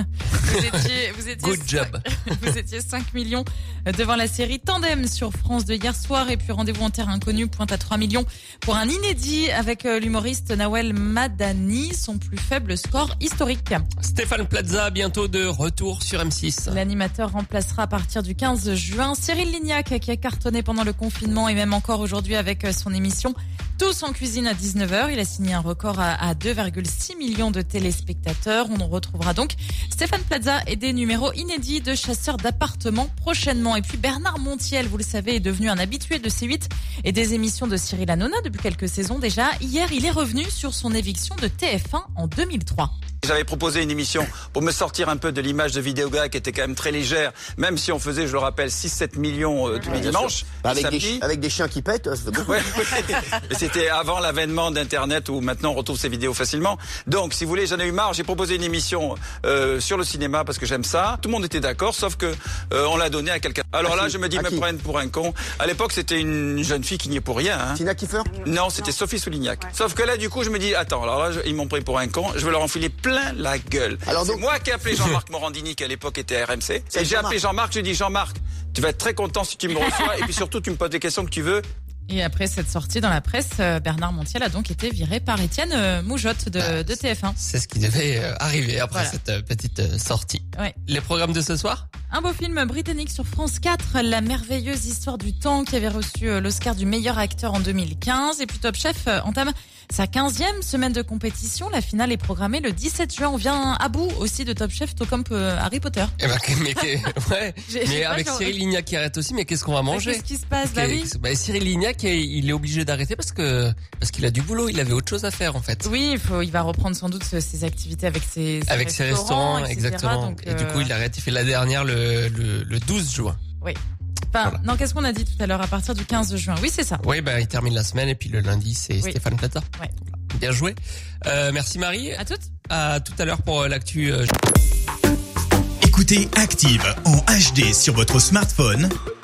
Vous étiez, vous étiez Good job. Vous étiez 5 millions devant la série Tandem sur France de hier soir. Et puis rendez-vous en terre inconnue pointe à 3 millions pour un inédit avec euh, l'humoriste Nawel Madani, son plus faible score historique. Stéphane Plaza, bientôt de retour sur M6. L'animateur remplacera à partir du 15 juin Cyril Lignac qui a cartonné pendant le confinement et même encore aujourd'hui avec euh, son émission Tous en cuisine à 19h. Il a signé un record à à 2,6 millions de téléspectateurs. On en retrouvera donc Stéphane Plaza et des numéros inédits de chasseurs d'appartements prochainement. Et puis Bernard Montiel, vous le savez, est devenu un habitué de C8 et des émissions de Cyril Hanouna depuis quelques saisons déjà. Hier, il est revenu sur son éviction de TF1 en 2003. J'avais proposé une émission pour me sortir un peu de l'image de Vidéoga qui était quand même très légère, même si on faisait, je le rappelle, 6-7 millions euh, tous les dimanches, Bah, avec, des, samedi. chi- avec des chiens qui pètent, euh, ça fait beaucoup. Ouais, ouais. Mais C'était avant l'avènement d'Internet où maintenant on retrouve ces vidéos facilement. Donc, si vous voulez, j'en ai eu marre. J'ai proposé une émission euh, sur le cinéma parce que j'aime ça. Tout le monde était d'accord, sauf que euh, on l'a donné à quelqu'un. Alors À là, qui je me dis, À me qui prennent pour un con. À l'époque, c'était une jeune fille qui n'y est pour rien. hein. Tina Kiefer Non, c'était Sophie Soulignac. Sauf que là, du coup, je me dis, attends, alors là, je- ils m'ont pris pour un con, je vais leur enfiler plein la gueule. Alors c'est donc- moi qui ai appelé Jean-Marc Morandini, qui à l'époque était RMC. C'est Et j'ai Jean-Marc. appelé Jean-Marc, j'ai dit, Jean-Marc, tu vas être très content si tu me reçois, et puis surtout, tu me poses des questions que tu veux. Et après cette sortie dans la presse, euh, Bernard Montiel a donc été viré par Étienne euh, Moujotte de, de TF1. C'est ce qui devait euh, arriver après Voilà. cette euh, petite euh, sortie. Ouais. Les programmes de ce soir Un beau film britannique sur France 4, La merveilleuse histoire du temps, qui avait reçu euh, l'Oscar du meilleur acteur en 2015. Et puis Top Chef euh, entame sa 15e semaine de compétition. La finale est programmée le 17 juin. On vient à bout aussi de Top Chef, tout comme euh, Harry Potter. Eh ben, mais que- ouais. J'ai- j'ai mais pas avec genre- Cyril Lignac qui arrête aussi, mais qu'est-ce qu'on va manger Qu'est-ce qui se passe Bah Qu'est- oui. bah, Cyril Lignac, il est obligé d'arrêter parce que parce qu'il a du boulot, il avait autre chose à faire en fait. Oui, il, faut, il va reprendre sans doute euh, ses activités avec ses, ses Avec ses restaurants, etc. exactement. Donc, Et du euh, coup, il arrête. Il fait la dernière le, le, le 12 juin. enfin, voilà. Non, qu'est-ce qu'on a dit tout à l'heure à partir du 15 juin Oui, c'est ça. Oui, ben il termine la semaine et puis le lundi, c'est Oui. Stéphane Plata. Ouais. Voilà. Bien joué. Euh, merci Marie. À toutes. À tout à l'heure pour euh, l'actu. euh, Écoutez Active en HD sur votre smartphone,